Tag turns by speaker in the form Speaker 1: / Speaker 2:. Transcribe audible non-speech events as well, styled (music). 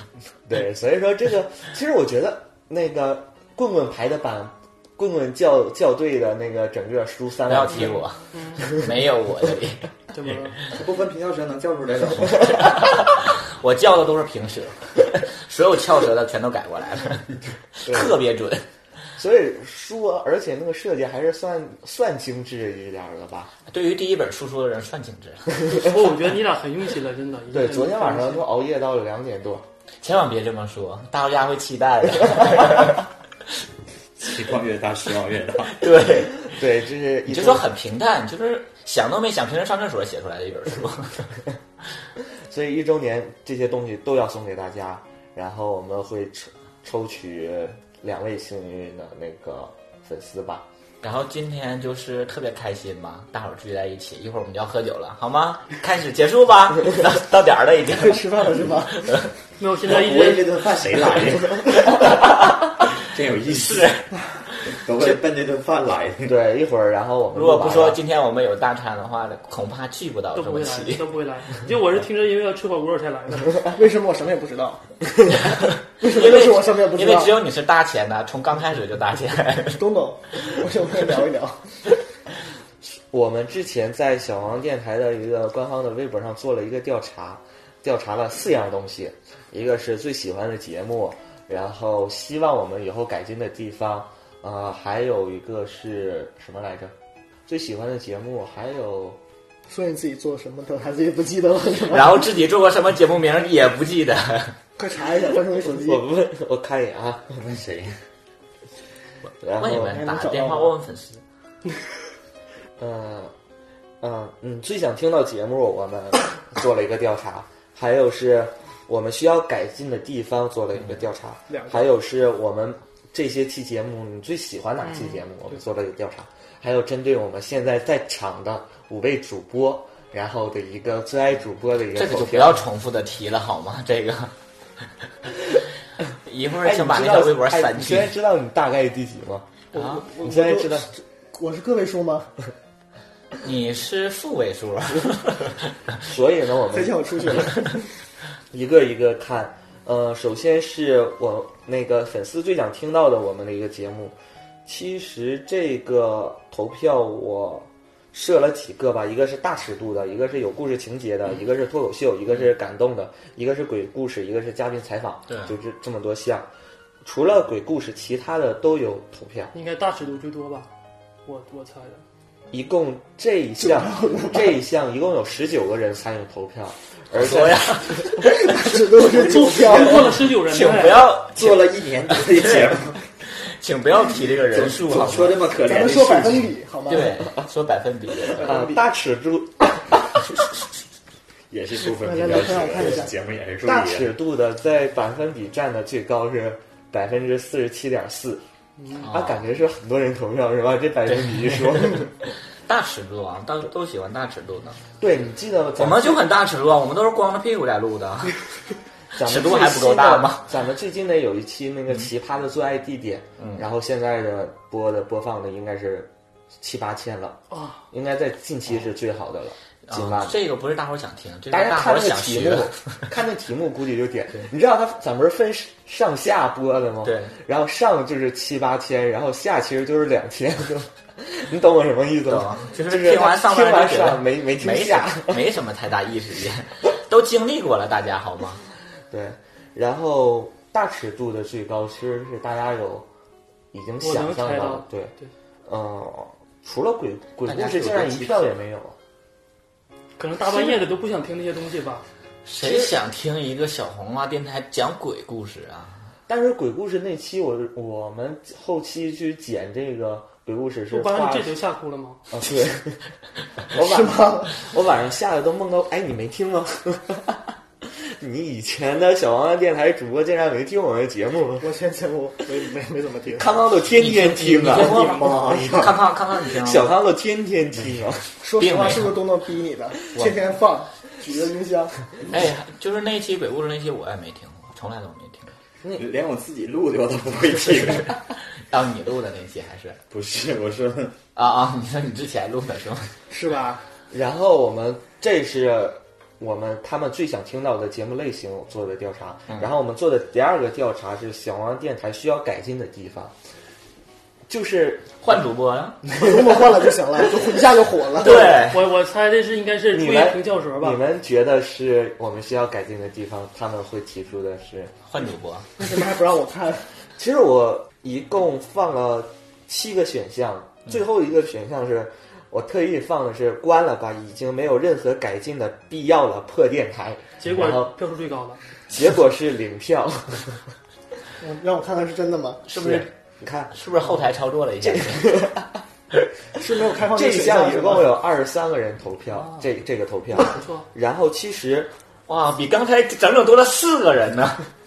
Speaker 1: 对，所以说这个，其实我觉得那个棍棍排的版，棍棍校校对的那个整个书三
Speaker 2: 不要提我， (laughs) 没有我这里，
Speaker 3: 怎么了？
Speaker 4: (laughs) 不分平翘舌能叫出来的吗？
Speaker 2: (laughs) 我叫的都是平舌，所有翘舌的全都改过来了，特别准。
Speaker 1: 所以说，而且那个设计还是算算精致一点儿的吧。
Speaker 2: 对于第一本输出的人算精致了，
Speaker 3: (laughs) 不，哦我觉得你俩很用心了，真的。
Speaker 1: 对，昨天晚上都熬夜到了两点多。
Speaker 2: 千万别这么说，大家会期待的。
Speaker 4: 期望 (laughs) 越大，失望越大。
Speaker 2: 对
Speaker 1: 对，这是
Speaker 2: 你就说很平淡，就是想都没想，平时上厕所写出来的一本书。
Speaker 1: 所以一周年这些东西都要送给大家，然后我们会抽抽取两位幸运的那个粉丝吧。
Speaker 2: 然后今天就是特别开心嘛，大伙儿聚在一起，一会儿我们就要喝酒了，好吗？开始结束
Speaker 1: (laughs)
Speaker 2: 吧，到到点儿了已经，
Speaker 3: 吃饭了是
Speaker 2: (laughs)
Speaker 3: 吗？没有，现在一
Speaker 4: 我问这
Speaker 3: 直
Speaker 4: 顿饭谁来的？
Speaker 1: (laughs)
Speaker 4: 真有意思，都为奔这顿饭来的。
Speaker 1: 对，一会儿然后我们
Speaker 2: 如果
Speaker 1: 录完
Speaker 2: 不说
Speaker 1: 了
Speaker 2: 今天我们有大餐的话，恐怕聚不到
Speaker 3: 都
Speaker 2: 这
Speaker 3: 不
Speaker 2: 么
Speaker 3: 会来，
Speaker 2: 齐。
Speaker 3: 都不会来。就我是听着音乐要吃火锅才来的。
Speaker 5: (laughs) 为什么我什么也不
Speaker 1: (laughs)
Speaker 5: 知道？为什么
Speaker 2: 因
Speaker 5: 都
Speaker 2: 为
Speaker 5: 是我什么也不知
Speaker 2: 因
Speaker 5: 道？
Speaker 2: 为只有你是搭钱的，从刚开始就搭钱。
Speaker 5: 东东，我想跟你聊一聊。
Speaker 1: (laughs) 我们之前在小王电台的一个官方的微博上做了一个调查，调查了四样东西，一个是最喜欢的节目，然后希望我们以后改进的地方，呃，还有一个是什么来着？最喜欢的节目，还有
Speaker 5: 说你自己做什么的，他自己不记得了。
Speaker 2: 然后自己做过什么节目名儿也不记得。
Speaker 5: 快查一下，翻出你手机。
Speaker 1: 我问，我看一眼啊，问
Speaker 2: (laughs)
Speaker 1: 谁？然后
Speaker 2: 问一问，打个电话问问粉
Speaker 1: (laughs)
Speaker 2: 丝。
Speaker 1: 嗯，嗯，嗯，最想听到节目，我们做了一个调查，还有是我们需要改进的地方做了一个调查，
Speaker 2: 嗯
Speaker 3: 两个
Speaker 1: 还有是我们这些期节目你最喜欢哪期节目，
Speaker 2: 嗯
Speaker 1: 我们做了一个调查，还有针对我们现在在场的五位主播，然后的一个最爱主播的一个
Speaker 2: 这个
Speaker 1: 投
Speaker 2: 就不
Speaker 1: 票。
Speaker 2: 要重复的提了好吗？这个，一会
Speaker 1: 哎，
Speaker 2: 儿
Speaker 1: 你
Speaker 2: 请把
Speaker 1: 知
Speaker 2: 那
Speaker 1: 道
Speaker 2: 条微博
Speaker 1: 哎
Speaker 2: 删
Speaker 1: 你
Speaker 2: 去
Speaker 1: 现。在知道你大概第几吗？
Speaker 5: 啊
Speaker 1: 你现在知道？
Speaker 5: 我是个位数吗？
Speaker 2: (laughs) 你是负位数，
Speaker 1: (laughs) 所以呢，我们
Speaker 5: (laughs) 再叫我出去了。
Speaker 1: (laughs) 一个一个看。呃，首先是我那个粉丝最想听到的我们的一个节目。其实这个投票我设了几个吧，一个是大尺度的，一个是有故事情节的，一个是脱口秀，一个是感动的，一个是鬼故事，一个是嘉宾采访，
Speaker 2: 对
Speaker 1: 就这这么多项。除了鬼故事，其他的都有投票。
Speaker 3: 应该大尺度最多吧？我我猜的。
Speaker 1: 一共这一项这一项一共有十九个人参与投票，而且
Speaker 2: 说
Speaker 1: (laughs)
Speaker 2: 呀
Speaker 5: 这都是
Speaker 3: 做做了十九人，
Speaker 2: 请
Speaker 1: 啊
Speaker 2: 不要
Speaker 4: 做了一年多的节
Speaker 1: (laughs)
Speaker 4: 目，
Speaker 2: 请不要提这个人数，
Speaker 4: 总
Speaker 2: 好吗
Speaker 4: 说这么可怜
Speaker 5: 咱
Speaker 4: 的
Speaker 5: 们
Speaker 4: 事情呃
Speaker 5: 说百分比好吗？嗯
Speaker 2: 对，说百分比，
Speaker 1: 啊大尺度
Speaker 4: (laughs) 也是部分
Speaker 5: 来
Speaker 4: 比较
Speaker 5: 来来看看看一下
Speaker 4: 节目也是注意
Speaker 1: 大尺度的在百分比占的最高是百分之四十七点四，
Speaker 5: 嗯
Speaker 1: 啊，感觉是很多人投票是吧？这百分比一
Speaker 5: (laughs)
Speaker 1: 说，
Speaker 2: 大尺度啊，都都喜欢大尺度的。
Speaker 1: 对你记得
Speaker 2: 我
Speaker 1: 咱
Speaker 2: 们就很大尺度啊，我们都是光着屁股在录的，
Speaker 1: 咱们
Speaker 2: (laughs) 尺度还不够大吗？
Speaker 1: 咱们最近的有一期那个奇葩的最爱地点，
Speaker 2: 嗯
Speaker 1: 然后现在的播的播放的应该是七八千了，
Speaker 3: 啊，
Speaker 1: 应该在近期是最好的了，近万
Speaker 2: 啊。哦这个不是大伙儿想听，这
Speaker 1: 大
Speaker 2: 是
Speaker 1: 家
Speaker 2: 大伙
Speaker 1: 看
Speaker 2: 儿
Speaker 1: 那个
Speaker 2: 想
Speaker 1: 题
Speaker 2: 学
Speaker 1: 目。， (laughs) 看那题目估计就点。你知道它咱们是分上下播的吗？
Speaker 2: 对。
Speaker 1: 然后上就是七八千，然后下其实就是两千，
Speaker 2: (laughs)
Speaker 1: 你懂我什么意思吗？
Speaker 2: 就是
Speaker 1: 是
Speaker 2: 听完上
Speaker 1: 听
Speaker 2: 半
Speaker 1: 完
Speaker 2: 段就觉得
Speaker 1: 上没没听
Speaker 2: 没
Speaker 1: (laughs) 下。
Speaker 2: 什么没什么太大意识，都经历过了，大家好吗？
Speaker 1: (laughs) 对，然后大尺度的最高其实是大家有已经
Speaker 3: 我
Speaker 1: 想
Speaker 3: 能
Speaker 1: 象
Speaker 3: 猜
Speaker 1: 到
Speaker 3: 到
Speaker 1: 的，，对，
Speaker 3: 对，
Speaker 1: 嗯，除了鬼鬼
Speaker 2: 大
Speaker 1: 故
Speaker 2: 家
Speaker 1: 事，
Speaker 2: 有
Speaker 1: 竟
Speaker 2: 个
Speaker 1: 然一
Speaker 2: 集
Speaker 1: 票也没有。
Speaker 3: 可能大半夜的都不想听那些东西吧。
Speaker 2: 谁想听一个小红花电台讲鬼故事啊？
Speaker 1: 但是鬼故事那期我我们后期去剪这个鬼故事是
Speaker 3: 我发现
Speaker 1: 花
Speaker 3: 你这就吓哭了吗？
Speaker 1: 啊，对，我晚上我晚上吓得都梦到，哎，你没听吗？ (laughs) 你以前的小王八电台主播竟然没听我们的节目，
Speaker 5: 我现在节目没没没怎么听，
Speaker 1: 康康都天天听啊！
Speaker 2: 你听过吗
Speaker 1: 妈呀，
Speaker 2: 看看看看你听
Speaker 1: 小
Speaker 2: 吗？
Speaker 1: 康都天天听啊！
Speaker 5: (laughs) 说实
Speaker 2: 并没
Speaker 5: 话，
Speaker 2: 有
Speaker 5: 是不是东东逼你的？天天放，举着音箱，
Speaker 2: 哎，就是那期鬼故事那期我也没听过，从来都没听过。
Speaker 4: 连我自己录的我都不会
Speaker 2: (laughs)
Speaker 4: 听。
Speaker 2: 然后你录的那期还是
Speaker 4: 不是，我说
Speaker 2: 啊啊？你说你之前录的是吗？ (laughs)
Speaker 5: 是吧？
Speaker 1: 然后我们这是我们他们最想听到的节目类型做的调查，
Speaker 2: 嗯
Speaker 1: 然后我们做的第二个调查是小王八电台需要改进的地方，就是
Speaker 2: 换主播啊
Speaker 1: (laughs)
Speaker 2: 呀？
Speaker 5: 普通的换了就行了， (laughs) 就一下就火了。
Speaker 2: 对，
Speaker 3: 我我猜这是应该是
Speaker 1: 你
Speaker 3: 注
Speaker 1: 们
Speaker 3: 意平教舌吧
Speaker 1: 你？们觉得是我们需要改进的地方，他们会提出的是。
Speaker 2: 换主播。
Speaker 5: 为什么还不让我看？
Speaker 1: 其实我一共放了七个选项，
Speaker 3: 嗯
Speaker 1: 最后一个选项是我特意放的是关了吧，已经没有任何改进的必要了，破电台。
Speaker 3: 结果
Speaker 1: 然后
Speaker 3: 票数最高了，
Speaker 1: 结果是零票，
Speaker 5: 我 (laughs) 让我看看是真的吗？
Speaker 2: 是不是？
Speaker 1: 你看
Speaker 2: 是不是后台操作了一下？
Speaker 5: (laughs) 是没有开放
Speaker 1: 这一
Speaker 5: 个选
Speaker 1: 项
Speaker 5: 是哦
Speaker 1: 一
Speaker 5: 吧
Speaker 1: 共有二十三个人投票，这这个投票，
Speaker 3: 不错，
Speaker 1: 然后其实
Speaker 2: 哇，比刚才整整多了四个人呢，